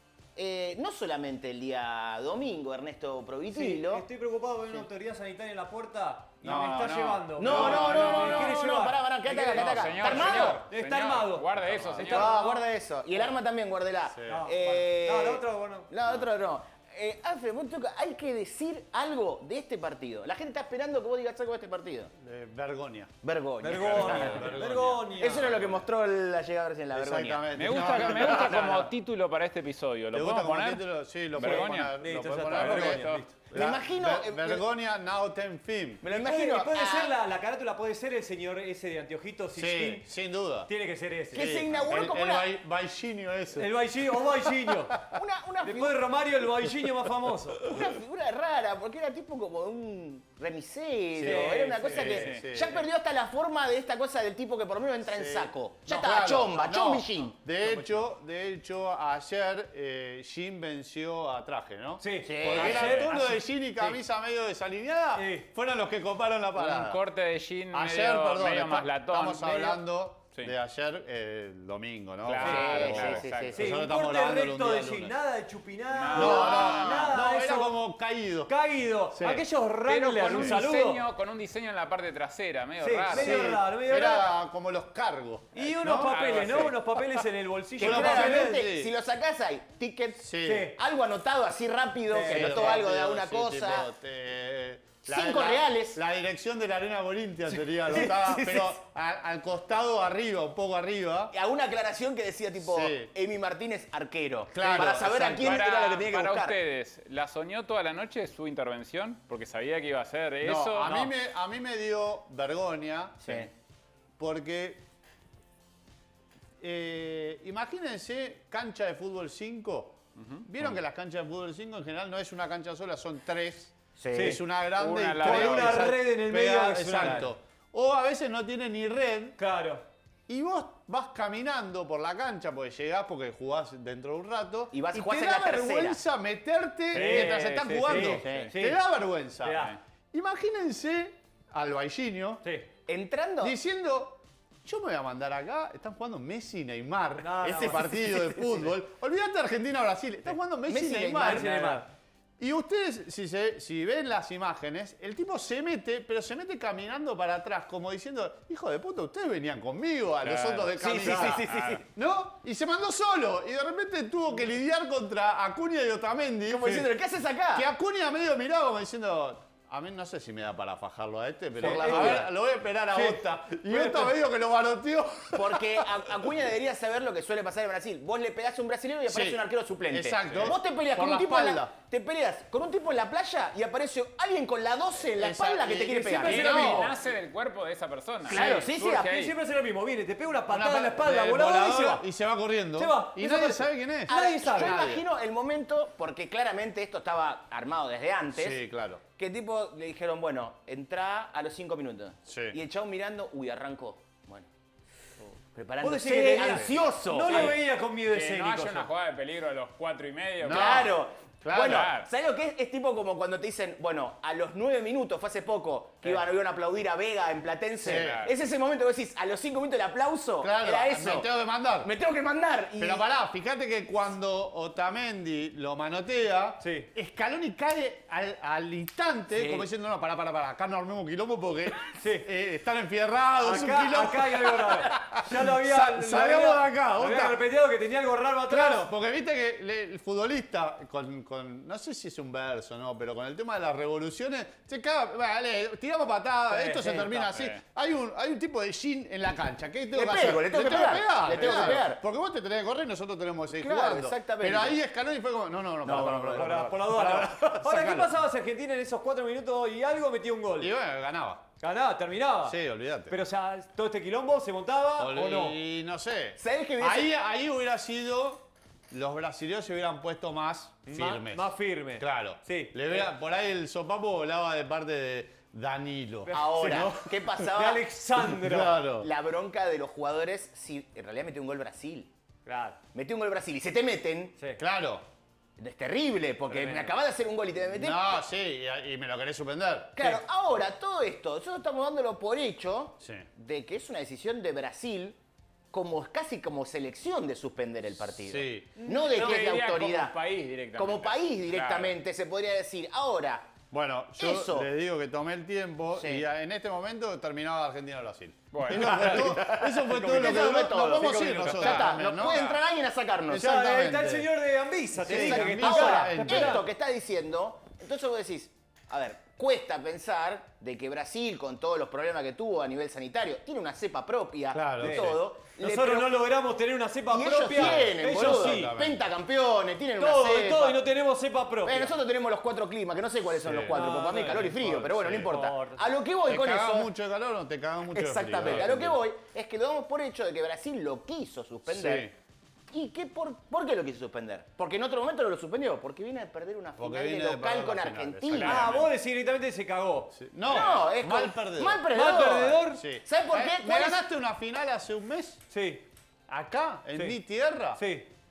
eh, no solamente el día domingo, Ernesto Sí, Provitilo. estoy preocupado con una autoridad sanitaria en la puerta y No, me está no. llevando. No, no, no, No, no, me no, quiere no, llevar. pará, pará, quédate acá, quédate Me quiere- acá. señor, ¿Está armado? señor, Está señor, armado. Guarde eso, Está señor. Ah, guarda eso. Y el arma también, guárdela. Sí. No, Eh, bueno. No, la otra, bueno. La otra no. Eh, Alfred, vos toca- hay que decir algo de este partido. La gente está esperando que vos digas algo de este partido. Eh, Vergonia. Vergoña. Vergonia, Vergonia. vergonia. Eso era lo que mostró el- la llegada recién, la vergüenza. Exactamente. Me gusta, No, no, me gusta no, no, como no. título para este episodio. ¿Lo ¿Te gusta podemos como poner? título? Sí, lo puedo Vergonia. poner. Listo, lo ya puedo está, poner porque- vergonia, Perfecto. listo. Me imagino, Ver- eh, Vergonia now ten film. Me lo Puede- imagino. Puede ah, ser la, la carátula, puede ser el señor ese de anteojitos. Sí, Siskin. sin duda. Tiene que ser ese. ¿Qué se inauguró el, como el una- bai- bailinho ese. El Bailliño o Bailliño. Una, una fi- Después de Romario, el Bailliño más famoso. una figura rara, porque era tipo como un remisero. Sí, era una sí, cosa que sí, sí. ya perdió hasta la forma de esta cosa del tipo que por lo menos entra en Sí. saco. Ya No, está, claro, chomba, no. chombi jean. De hecho, de hecho, ayer eh, Jim venció a traje, ¿no? Sí. Sí. Porque Ayer- era turno de Jim y camisa medio desalineada. Sí. Fueron los que coparon la parada. Un corte de jean Ayer, medio, perdón, medio está- más latón. estamos Medio- hablando Sí. de ayer, eh, el domingo, ¿no? Claro, Sí, claro, sí, sí, exacto. sí, Sí, Nosotros un estamos corte grabándolo recto un de día Jim, lunes. nada de chupinado, No, no, no, nada no, de era eso. como caído. Caído, Sí. aquellos Pero Wranglers, con un, un saludo. diseño, con un diseño en la parte trasera, medio Sí, raro. medio Sí, raro, medio Era raro. como los cargos. Y unos ¿No? papeles, Algo ¿no? así. Unos papeles en el Que bolsillo. Bueno, Unos papeles. claramente, sí. si lo sacás hay tickets, Sí. Sí. algo anotado así rápido, que Sí, anotó rápido, algo de alguna sí, cosa. tipo, te- Cinco reales. La dirección de la Arena Corintia sería anotada, sí, sí, pero sí. a- al costado arriba, un poco arriba. Y alguna aclaración que decía tipo, Sí. Emi Martínez, arquero. Claro, para saber a exacto. quién para, era lo que tenía que para buscar. ustedes, ¿la soñó toda la noche su intervención? Porque sabía que iba a hacer No, eso. a, No. Mí me, a mí me dio vergüenza Sí. porque eh, imagínense cancha de fútbol 5. Vieron que las canchas de fútbol 5 en general no es una cancha sola, son tres. Sí. Es una grande Una y al lado tres de que otra. se Una red en el pega- medio que es una Exacto. O a veces no tiene ni red Claro. Y vos vas caminando por la cancha, porque llegás, porque jugás dentro de un rato. Y vas- jugás te en da la tercera. vergüenza meterte mientras están sí, jugando. sí, sí, sí. Te da vergüenza. Te da. Imagínense al Bailinho Sí. Entrando, diciendo. Yo me voy a mandar acá, están jugando Messi y Neymar, No, no, este bueno. partido de fútbol. Olvídate Argentina-Brasil, están jugando Messi, Messi y y Neymar, Neymar. Y ustedes, si, se- si ven las imágenes, el tipo se mete, pero se mete caminando para atrás, como diciendo, hijo de puta, ustedes venían conmigo a Claro. nosotros de Sí, camiseta". sí, sí, sí, sí. ¿No? Y se mandó solo. Y de repente tuvo que lidiar contra Acuña y Otamendi. como diciendo, ¿qué haces acá? Que Acuña medio miraba como diciendo... A mí no sé si me da para fajarlo a este, pero Sí, a es ver, verdad. lo voy a esperar a Sí. Bosta. Y Bosta medio que lo baroteó. Porque a- Acuña debería saber lo que suele pasar en Brasil. Vos le pegás a un brasileño y aparece Sí. un arquero suplente. Exacto. Vos te peleas Por con un la tipo en la, espalda. te peleas con un tipo en la playa y aparece alguien con la 12 en la Exacto. espalda que te Y- quiere y pegar. siempre Y Pero no, no. nace del cuerpo de esa persona. Claro, sí, sí, surge a- ahí. Y siempre hace lo mismo. Viene, te pega una patada Una en la pa- espalda, del voladora y se va. volador, y se va corriendo. Se va, y nadie desaparece. sabe quién es. Nadie sabe. Yo Nadie. imagino el momento, porque claramente esto estaba armado desde antes. Sí, claro. Que tipo le dijeron, bueno, entra a los cinco minutos. Sí. Y el chavo mirando, uy, arrancó. Bueno. Oh. Vos Preparándose, decís que tenía- ansioso. No Sí. lo veía con miedo Que no escénico. haya una yo. jugada de peligro a los cuatro y medio. No. Claro. Claro. Bueno, Claro. ¿sabes lo que es? Es tipo como cuando te dicen, bueno, a los nueve minutos, fue hace poco, que iban, iban a aplaudir a Vega en Platense. Sí, claro. Es ese momento que decís, a los cinco minutos el aplauso, Claro, era eso. me tengo que mandar. Me tengo que mandar. Y Pero pará, fíjate que cuando Otamendi lo manotea, Sí. Scaloni cae al, al instante, Sí. como diciendo, no, pará, pará, pará, acá no armemos quilombo porque Sí. eh, están enfierrados, es un Acá, quilombo. acá hay algo raro. Ya lo había. Sa- lo salgamos había- de acá, lo había onda. repetido que tenía algo raro atrás. Claro, porque viste que le- el futbolista, con, con- no sé si es un verso no, pero con el tema de las revoluciones, se caga, vale, tiramos patadas, Sí, esto se sí, termina está, así. sí. Hay un, hay un tipo de jean en la cancha. ¿Qué tengo Le pego, que hacer? le tengo que pegar, le tengo que claro, pegar. Porque vos te tenés que correr y nosotros tenemos que seguir Claro, jugando. exactamente. Pero ahí Scaloni fue como, no, no, no, pará, pará, pará, Por pará, la, por la pará, duda, pará, no. pará, Ahora, ¿qué sacalo. pasaba si Argentina en esos cuatro minutos y algo metía un gol? Y bueno, ganaba. Ganaba, terminaba. Sí, olvídate. Ah. Pero, o sea, todo este quilombo se montaba o no. Y no sé. ¿Sabés que hubiese- ahí, ahí hubiera sido, los brasileños se hubieran puesto más Más- firmes. Más firme. Claro. Sí. Le vea- por ahí el sopapo volaba de parte de Danilo. ahora, ¿no? ¿qué De pasaba? Alexandro. Claro. La bronca de los jugadores si en realidad metió un gol Brasil. Claro. Metió un gol Brasil y se te meten. Sí. Claro. Es terrible, porque Tremendo. me acabas de hacer un gol y te metes. No, sí, y, y me lo querés suspender. Claro, ahora todo esto, nosotros estamos dándolo por hecho Sí. de que es una decisión de Brasil como casi como selección de suspender el partido. Sí. No de Yo que es la diría autoridad. Como país directamente. Como país Claro. directamente se podría decir. Ahora, Bueno, yo Eso. les digo que tomé el tiempo Sí. y a- en este momento terminaba Argentina-Brasil. Bueno. Eso fue todo, eso fue todo lo que Eso fue duró. todo. Nos vamos Cinco a ir ya nosotros. está, también, no ¿no? puede entrar alguien a sacarnos. Exacto. Ya, eh, está el Exactamente. señor de Gambisa, te Sí, dije que está Gambisa. Ahora, acá. Exactamente. esto que está diciendo, entonces vos decís, a ver, cuesta pensar de que Brasil, con todos los problemas que tuvo a nivel sanitario, tiene una cepa propia Claro, y sí. todo. le Nosotros pre- no logramos tener una cepa y ellos propia. tienen, ellos boludo. sí. Exactamente. Pentacampeones, tienen una Todo, cepa. y todo, y no tenemos cepa propia. Eh, nosotros tenemos los cuatro climas, que no sé cuáles son Sí. los cuatro, No, porque para mí no, calor y no frío, importa, pero bueno, no sí. importa. Importa. A lo que voy ¿Te con cagás eso. mucho de calor o no te cagás mucho de frío? Exactamente, a lo que voy es que lo damos por hecho de que Brasil lo quiso suspender. ¿Y qué por, por qué lo quiso suspender? Porque en otro momento no lo suspendió, porque viene a perder una Porque final de viene de local perder con la final, Argentina. Ah, exactamente. vos decís directamente se cagó. No, No, es mal como- perdedor. Mal perdedor. ¿Mal perdedor? Sí. ¿Sabes por Eh, qué? ¿Me ¿Cuál es? ganaste una final hace un mes? Sí. ¿Acá? ¿En Sí. mi tierra? Sí.